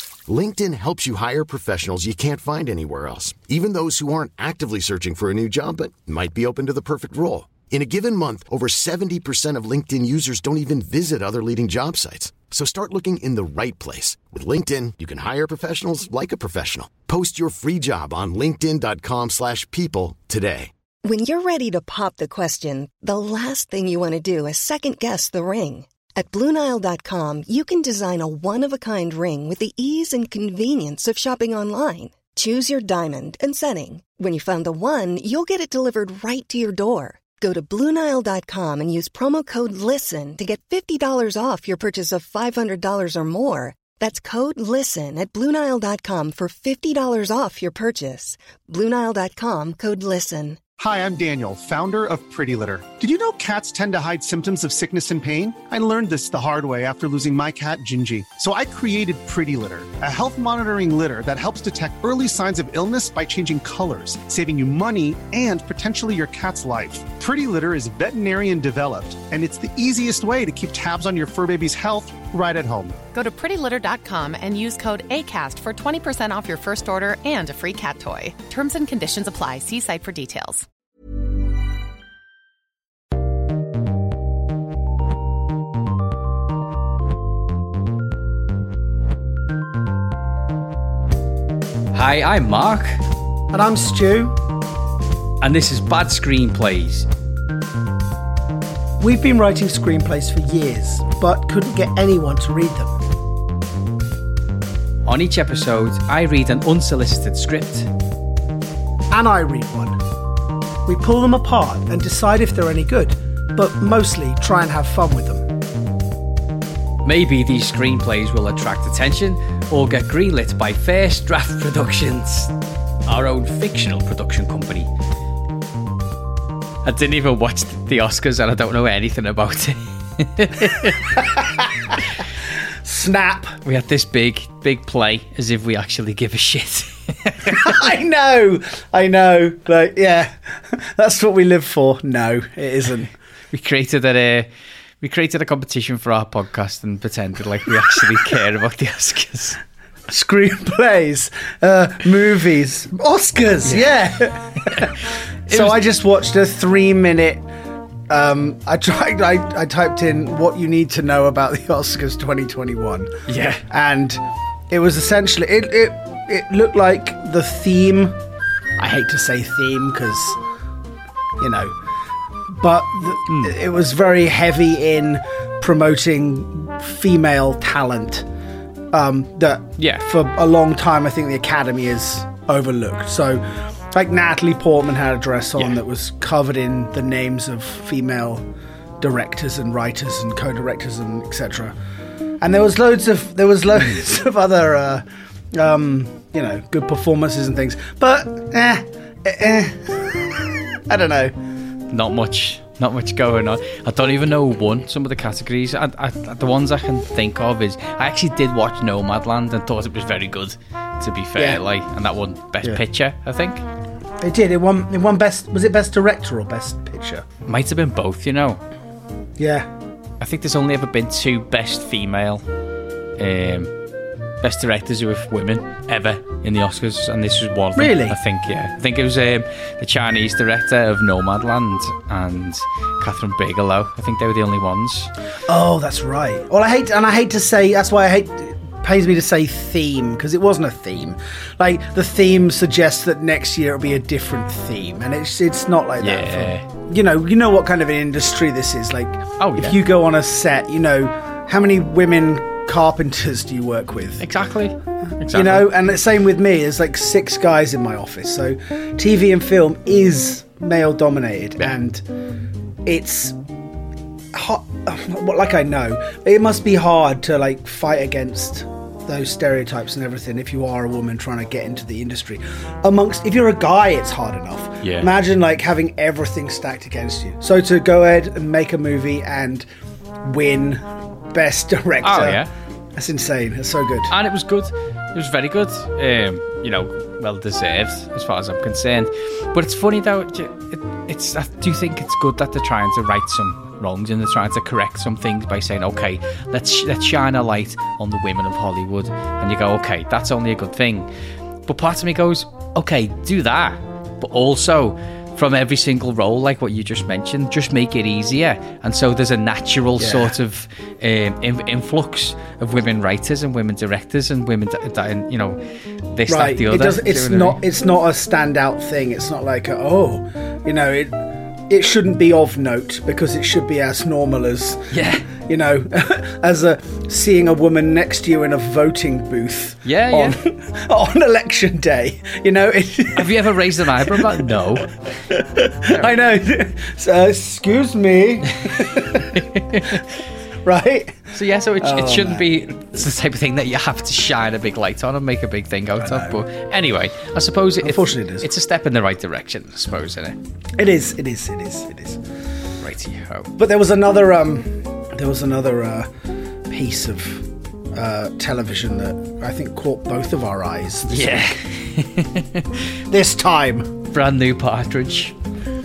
LinkedIn helps you hire professionals you can't find anywhere else, even those who aren't actively searching for a new job but might be open to the perfect role. In a given month, over 70% of LinkedIn users don't even visit other leading job sites. So start looking in the right place. With LinkedIn, you can hire professionals like a professional. Post your free job on linkedin.com slash people today. When you're ready to pop the question, the last thing you want to do is second guess the ring. At Bluenile.com, you can design a one-of-a-kind ring with the ease and convenience of shopping online. Choose your diamond and setting. When you find the one, you'll get it delivered right to your door. Go to Bluenile.com and use promo code LISTEN to get $50 off your purchase of $500 or more. That's code LISTEN at Bluenile.com for $50 off your purchase. Bluenile.com code LISTEN. Hi, I'm Daniel, founder of Pretty Litter. Did you know cats tend to hide symptoms of sickness and pain? I learned this the hard way after losing my cat, Gingy. So I created Pretty Litter, a health monitoring litter that helps detect early signs of illness by changing colors, saving you money and potentially your cat's life. Pretty Litter is veterinarian developed, and it's the easiest way to keep tabs on your fur baby's health right at home. Go to prettylitter.com and use code ACAST for 20% off your first order and a free cat toy. Terms and conditions apply. See site for details. Hi, I'm Mark, And I'm Stu. and this is Bad Screenplays. We've been writing screenplays for years, but couldn't get anyone to read them. On each episode, I read an unsolicited script. And I read one. We pull them apart and decide if they're any good, but mostly try and have fun with them. Maybe these screenplays will attract attention or get greenlit by First Draft Productions, our own fictional production company. I didn't even watch the Oscars and I don't know anything about it. Snap! We had this big, big play as if we actually give a shit. I know! I know. Like, yeah, that's what we live for. No, it isn't. we created a. Uh, we created a competition for our podcast and pretended like we actually care about the Oscars. Screenplays, uh, movies, Oscars, yeah. so was- I just watched a three minute. Um, I tried. I, I typed in what you need to know about the Oscars 2021. Yeah. and it was essentially it. It, it looked like the theme. I hate to say theme because you know, but the, it was very heavy in promoting female talent. Um, that Yeah. for a long time I think the Academy is overlooked. So, like Natalie Portman had a dress on Yeah. that was covered in the names of female directors and writers and co-directors and etc. And there was loads of there was loads of other uh, um, you know good performances and things, but eh, eh, eh. I don't know. Not much, not much going on. I don't even know who won some of the categories. I, I, the ones I can think of is I actually did watch Nomadland and thought it was very good. To be fair, Yeah. like, and that won Best Yeah. Picture, I think. It did. It won. It won best. Was it best director or best picture? Might have been both, you know. Yeah. I think there's only ever been two Best Female, um, Best Directors with women ever in the Oscars, and this was one. them, Really? I think, yeah. I think it was um, the Chinese director of Nomadland and Kathryn Bigelow. I think they were the only ones. Oh, that's right. Well, I hate, and I hate to say. That's why I hate. It pains me to say theme because it wasn't a theme. Like the theme suggests that next year it'll be a different theme, and it's it's not like that. Yeah. For, you know, you know what kind of an industry this is. Like, Oh, if you go on a set, you know, how many women carpenters do you work with? Exactly. Exactly. You know, and the same with me. There's like six guys in my office, so TV and film is male dominated, Yeah. and it's hot. Like I know, it must be hard to like fight against those stereotypes and everything if you are a woman trying to get into the industry. Amongst, if you're a guy, it's hard enough. Yeah. Imagine like having everything stacked against you. So to go ahead and make a movie and win best director. Oh, yeah. That's insane. That's so good. and it was good. It was very good. Um, you know, well deserved as far as I'm concerned. But it's funny though. It, it's I do think it's good that they're trying to right some wrongs and they're trying to correct some things by saying, okay, let's let's shine a light on the women of Hollywood. And you go, okay, that's only a good thing. But part of me goes, okay, do that, but also from every single role, like what you just mentioned, just make it easier. And so there's a natural yeah. sort of um, influx of women writers and women directors and women, you know, this, right. that, the other. It does, it's not. I mean? It's not a standout thing. It's not like a, oh, you know, it it shouldn't be of note because it should be as normal as yeah. you know as a seeing a woman next to you in a voting booth yeah on, yeah. on election day you know? Have you ever raised an eyebrow? Like no. I know. So, excuse me right? So yeah, so it, oh, it shouldn't man. be it's the type of thing that you have to shine a big light on and make a big thing out of. But anyway, I suppose it, unfortunately it is. It's a step in the right direction, I suppose, isn't it? It is. It is. It is. It is. Righty-ho. But there was another um, there was another uh, piece of uh, television that I think caught both of our eyes. Yeah. this time, brand new partridge.